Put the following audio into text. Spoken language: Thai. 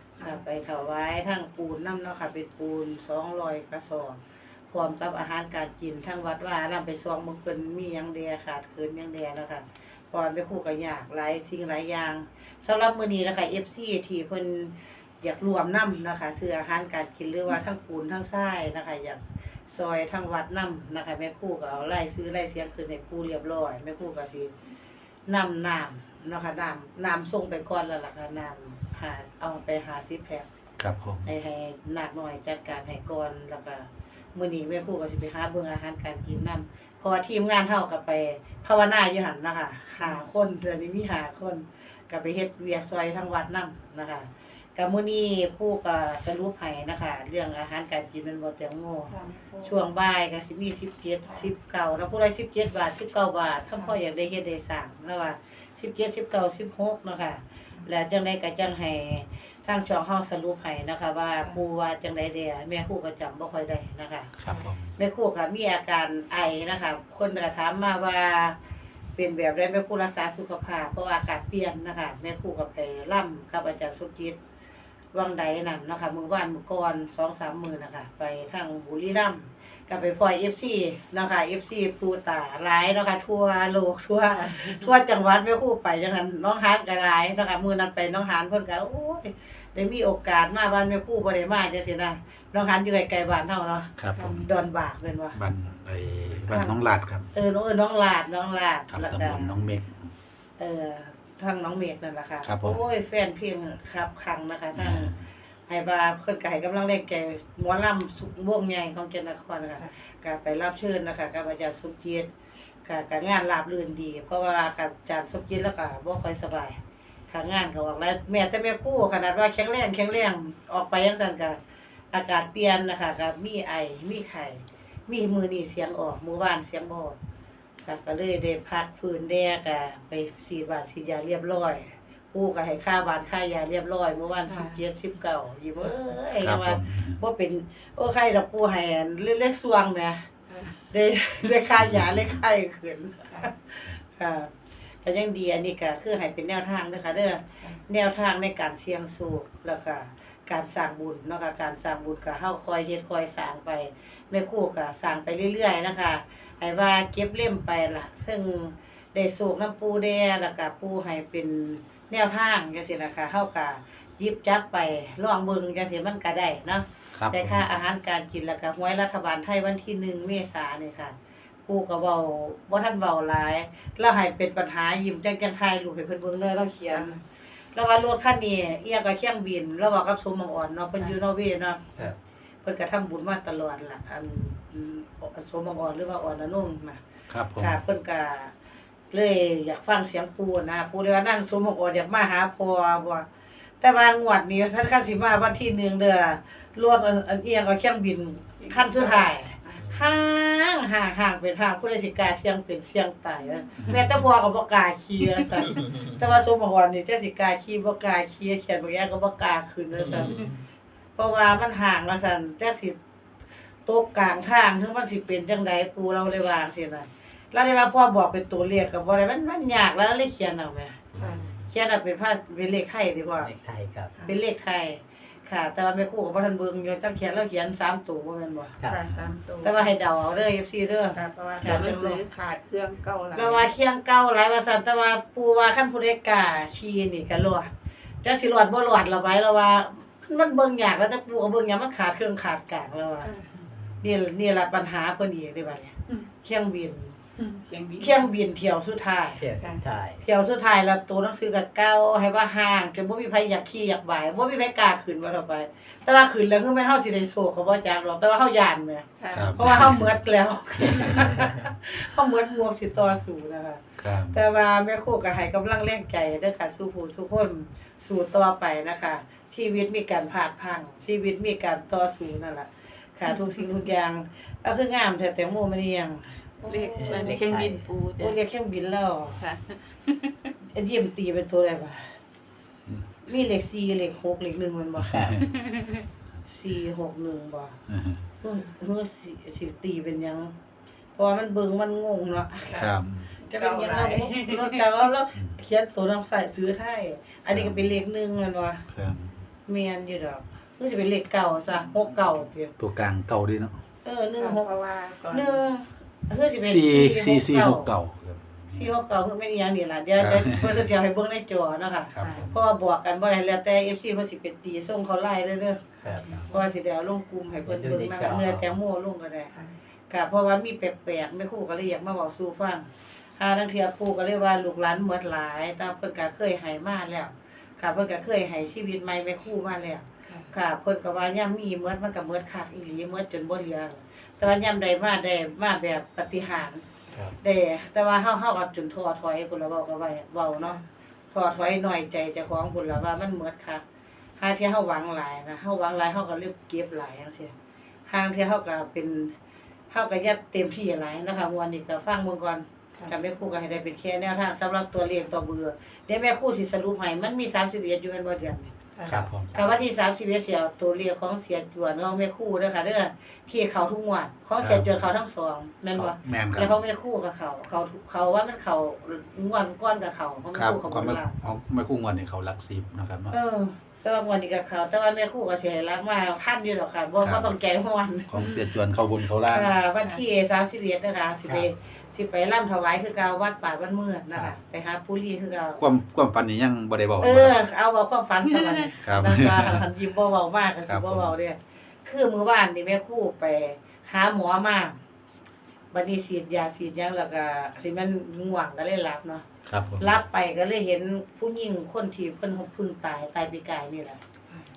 ค่ะ ไปถวายทั้งปูนน้ำเนาะค่ะ เป็นปูน200กระสอบพร้อมกับอาหารการกินทั้งวัดว่านํไปซองมึงเพิ่นมีหยังแดขาดเคินหยังแดเนาะค่ะเพราะว่าแม่ครูก็อยากหลายสิ่งหลายอย่างสำหรับมื้อนี้นะคะ FC ที่เพิ่นอยากรวมนํนะคะซื้ออาหารการกินหรือว่าทั้งปูนทั้งทรายนะคะอยาก ซอยทั้งวัดนํนะคะแม่ครู่ก็เอาไล่ซื้อไล่เสียงคืนให้ปู่เรียบร้อยแม่ครู่ก็สินำน้ำเนาะค่ะน้ำน้ำส่งไปก่อนแล้วล่ะค่ะน้ำหาเอาไปหาซิแพ็คครับผม ให้ให้นักหน่อยจัดการให้ก่อนแล้วก็มื้อนี้แม่ครู่ก็สิไปหาเบิ่งอาหารการกินนํเพราะว่าทีมงานเฮาก็ไปภาวนาอยู่หั่นนะคะหาคนเดือนนี้มีหาคนก็ไปเฮ็ดเวียกซอยทั้งวัดนํนะคะ ก็มื้อนี้ผู้ก็สรุปให้นะคะ เรื่องอาหารการกินมันบ่แตงโมช่วงบ่ายก็สิมีสิบเจ็ดสิบเก้าแล้วผู้ใดสิบเจ็ดบาทสิบเก้าบาทคำพ่ออยากได้เฮ็ดได้สั่งแล้วว่าสิบเจ็ดสิบเก้าสิบหกเนาะค่ะแล้วจังไดก็จังให้ทางช่องเฮาสรุปให้นะคะ ว่าปูว่าจังไดเด้แม่ครูก็จำบ่ค่อยได้นะคะครับผมแม่ครูก็มีอาการไอนะคะ คนก็ถามมาว่าเป็นแบบใดแม่ครูรักษาสุขภาพเพราะว่าอากาศเปลี่ยนนะคะแม่ครูก็ไปร่ำกับอาจารย์สุจิต วังใดนั่นเนาะคะมือบ้านมือก่อนสองสามมือนะคะไปทางบุรีรัมย์ก็ไปพลอยเอฟซีเนาะคะเอฟซีปูตาหลายเนาะคะทั่วโลกทั่วทั่วจังหวัดแม่ครู่ไปจังนั้นน้องฮานก็หลายเนาะคะมือนั้นไปน้องฮานเพิ่นก็โอ้ยได้มีโอกาสมาบ้านแม่ครู่บ่ได้มาจังซี่นะน้องฮานอยู่ไกลๆบ้านเฮาเนาะครับผมดอนบากเป็นว่าบันไอ้บันน้องหลาดครับเออน้องเออน้องลาดน้องลาดครับแล้วตำก็บลน้องเมกเออ ทางน้องเมฆนั่นแหละค่ะครับผม โอ้ยแฟนเพลงครับครั้งนะคะทางให้ว่าเพิ่นก็ให้กำลังแรงแก่หมอลำสุวงใหญ่ของเกณฑ์นครนะคะก็ไปรับเชิญนะคะกับอาจารย์สมจิตก็ก็งานราบรื่นดี เพราะว่ากับอาจารย์สมจิตแล้วก็บ่ค่อยสบายค่ะงานเขาออกแล้วแม่แต่แม่ครู่ขนาดว่าแข็งแรงแข็งแรงออกไปจังซั่นก็อากาศเปลี่ยนนะคะก็มีไอมีไข้มีมือนี่เสียงออกมื้อวานเสียงบ่ออก ค่ะก็เลยได้พักฟื้นแดกก็ไปฉีดวัคซีนยาเรียบร้อยปู่ก็ให้ค่าบ้านค่ายาเรียบร้อยเมื่อวันสิบเจ็ดสิบเก้าอยู่เอ้ยครัแล้บวผว่าม ว่าเป็นโอ้ใครดอกปู่ให้อันเล็กๆสวงแหมได้ได้ค่ายาเล็กไข้ขึ้นค่ะก็ยังดีอันนี้ก็คือให้เป็นแนวทางเด้อค่ะเด้อแนวทางในการเสี่ยงสูกแล้วก็ การสร้างบุญเนาะค่ะการสร้างบุญก็เฮาคอยเฮ็ดคอยสร้างไปแม่ครูก็สร้างไปเรื่อยๆนะคะให้ว่าเก็บเล่มไปล่ะ ซึ่งได้สูกน้ำปูแดแล้วก็ปูให้เป็นแนวทางจังซี่นะคะเฮาก็หยิบจับไปลองเบิ่งจังซี่มันก็ได้เนาะครับได้ค่าอาหารการกินแล้วก็หวยรัฐบาลไทยวันที่หนึ่งเมษายนนี่ค่ะปู่ก็เว้าบ่ทันเว้าหลาย แล้วให้เป็นปัญหายิ้มจังจังถ่ายรูปให้เพิ่นเบิ่งเลยเราเขียน แล้วว่ารถคันนี้เอียงกับเครื่องบิน แล้วว่ากับสมบังอ่อนเนาะเพิ่นอยู่นอร์เวย์เนาะครับเพิ่นก็ทำบุญมาตลอดล่ะอันอืมสมบังอ่อนหรือว่าอ่อนอนุ่มน่ะครับผมค่ะเพิ่นก็เลยอยากฟังเสียงปูนะปูเลยว่านั่งสวมหมวกอดอยากมาหาพ่อบ่แต่ว่างวดนี้ท่านคันสิมาวันที่หนึ่งเด้อรถอันอันเอียงก็เครื่องบินคันสุดท้ายห่าง ห่างห่างเป็นห่างผู้ใดสิกล้าเสี่ยงเป็นเสี่ยงตายเด้อแม้แต่พ่อก็บ่กล้าขี่ว่าซั่นแต่ว่าสมหมวกอดนี่จักสิกล้าขี่บ่กล้าขี่เขียนบ่แย่ก็บ่กล้าขึ้นว่าซั่นเพราะว่ามันห่างว่าซั่นจักสิตกกลางทางถึงมันสิเป็นจังไดปูเราเลยว่าจังซี่น่ะแล้วเลยว่าพ่อบอกเป็นตัวเลขกับบ่ได้มันมันยากแล้วเลยเขียนเอาแหมเขียนเอาเป็นภาษาเป็นเลขไทยดีกว่าเด็กไทยครับ เป็นเลขไทย ค่ะ แต่ว่าแม่ครูก็บ่ทันเบิ่งอยู่ตั้งเขียนแล้วเขียนสามตัวบ่แม่นบ่ครับ ค่ะสามตัวแต่ว่าให้เดาเอาเด้อ FC เด้อ ค่ะเพราะว่าการหนังสือขาดเครื่องเก่าหลายแล้วว่าเคียงเก่าหลายว่าซั่นแต่ว่าปู่ว่าคันผู้ใดกล้าขี่นี่ก็รอดจักสิรอดบ่รอดละไว้แล้วว่า มันเบิ่งยากแล้วแต่ปู่ก็เบิ่งยากมันขาดเครื่องขาดกลางแล้วว่านี่นี่ล่ะปัญหาเพิ่นอีกเด้บัดนี้เครื่องบิน เขียงบีเครื่องบินเที่ยวสุดท้าย เทียบสุดท้ายเที่ยวสุดท้ายแล้วตัวหนังสือกับเก้าให้ว่าห่างจนบ่มีไผอยากขี่อยากบ่ายบ่มีไผกล้าขึ้นว่าต่อไป แต่ว่าขึ้นแล้วคือแม่นเฮาสิได้โชคก็บ่จักหรอกแต่ว่าเฮาย่านแหมค่ะครับเพราะว่าเฮาหมดแล้วเฮาหมดหมวกสิต่อสู้นะคะ ครับแต่ว่าแม่ครูก็ให้กำลังแรงใจเด้อค่ะสู้ผู้สู้คนสู้ต่อไปนะคะ ชีวิตมีการพลาดพลัง ชีวิตมีการต่อสู้นั่นล่ะค่ะทุกสิ่งทุกอย่างก็คืองามแต่แตงโมมันยัง เลขมันเครื่องบินปูโอ้จ้ะเรียกเครื่องบินแล้วค่ะ ไอ้เยี่ยมตีเป็นตัวอะไรบ่มีเลข4เลข6เลข1มันบ่ค่ะ4 6 1บ่เฮ้ยเฮ้ยสิสิตีเป็นหยังเพราะว่ามันเบิ่งมันงงเนาะ ครับจะเป็นยังไงรถเก่าแล้วแล้วเขียนตัวน้ำใส่ซื้อไทยอันนี้ก็เป็นเลขหนึ่งแมันวะครับเมียนอยู่ดอกคือจะเป็นเลขเก่าซะหกเก่าเดียวตัวกลางเก่าดีเนาะเออหนึ่งหกเพราะว่าตอนหนึ่ง คือจะเป็นสี่สี่สี่หกเก่าครับ สี่หกเก่าคือไม่มีอย่างนี้ล่ะเดี๋ยวครัจะบเพิ่นจะเสียให้เบิ่งในจอเนาะค่ะครับผม เพราะว่าบอกกันบ่ได้แล้วแต่ FC เพิ่นสิเป็นตีส่งเขาไล่เด้อครับๆเพราะว่าสิได้เอาลงกลุ่มให้เพิ่นเบิ่งนะเนื้อแตงโมลงก็ได้ค่ะก็เพราะว่ามีแปลกๆแม่ครูก็เลยอยากมาเว้าสู่ฟังหาทั้งเทียปู่ก็เลยว่าลูกหลานหมดหลาย แต่เพิ่นก็เคยให้มาแล้วค่ะเพิ่นก็เคยให้ชีวิตใหม่แม่ครูมาแล้วค่ะค่ะเพิ่นก็ว่าย่ํมีหมดมันก็หมดคักอีหลีหมดจนบ่เหลือ แต่ว่าย่ํใดมาได้มาแบบปาฏิหาริย์ครับแต่แต่ว่าเฮาเฮาก็จนท้อถอยพุ่นละเว้าก็ไว้เว้าเนาะท้อถอยน้อยใจเจ้าของพุ่นละว่ามันหมดคักหาที่เฮาหวังหลายนะเฮาหวังหลายเฮาก็เลยเก็บหลายจังซี่ทางที่เฮาก็เป็นเฮาก็ยัดเต็มที่หลายนะคะวันนี้ก็ฟังเบิ่งก่อนค่ะกับแม่ครูก็ให้ได้เป็นแค่แนวทางสำหรับตัวเลขตัวเบื่อเดี๋ยวแม่ครูสิสรุปให้มันมี31อยู่แม่นบ่เดือนนี้ ครับผมกับวันที่31เสียตัวเลขของเสียจวนของแม่ครูเด้อค่ะเด้อที่เขาทุกงวดของเสียจวนเขาทั้งสองแม่นบ่แม่นคแล้วรับเขาไม่คู่กับเขาเขาเขาว่ามันเขาง่วนก้อนกับเขาเขาไม่ครับคู่เขาความบไม่นล่างเอาไม่คู่งอนเนี่ยเขารักซิบนะครับเนาะเออแต่ว่างวนนี้กับเขา แต่ว่าแม่คู่กับเสียรักมาท่านอยู่หรอกค่ะบ่ครับบ่ต้องแก้งวนของเสียจวนเขาบนเขาล่างอ่าวันที่31นะคะสิไป สิไปร่ำถวายคือเกาวัดป่าบ้านเมืองนะครัคะบไปหาผู้รีคือเกาความความฝันนี่ยังบ่ได้บอกเออ เอาเอาความฝันซะมันครับนั่นว่าหันยิ้มบ่เว้ามากก็คสิรับบ่เว้าเด้อคือมื้อวานนี่แม่ครู่ไป หาหมอมาบัดนี้ฉีดยาฉีดหยังแล้วก็สิมันง่วงก็เลยหลับเนาะครับผมรับไปก็เลยเห็นผู้หญิงคนที่เพิ่นเพิ่งตายตายปีกายนี่แหละ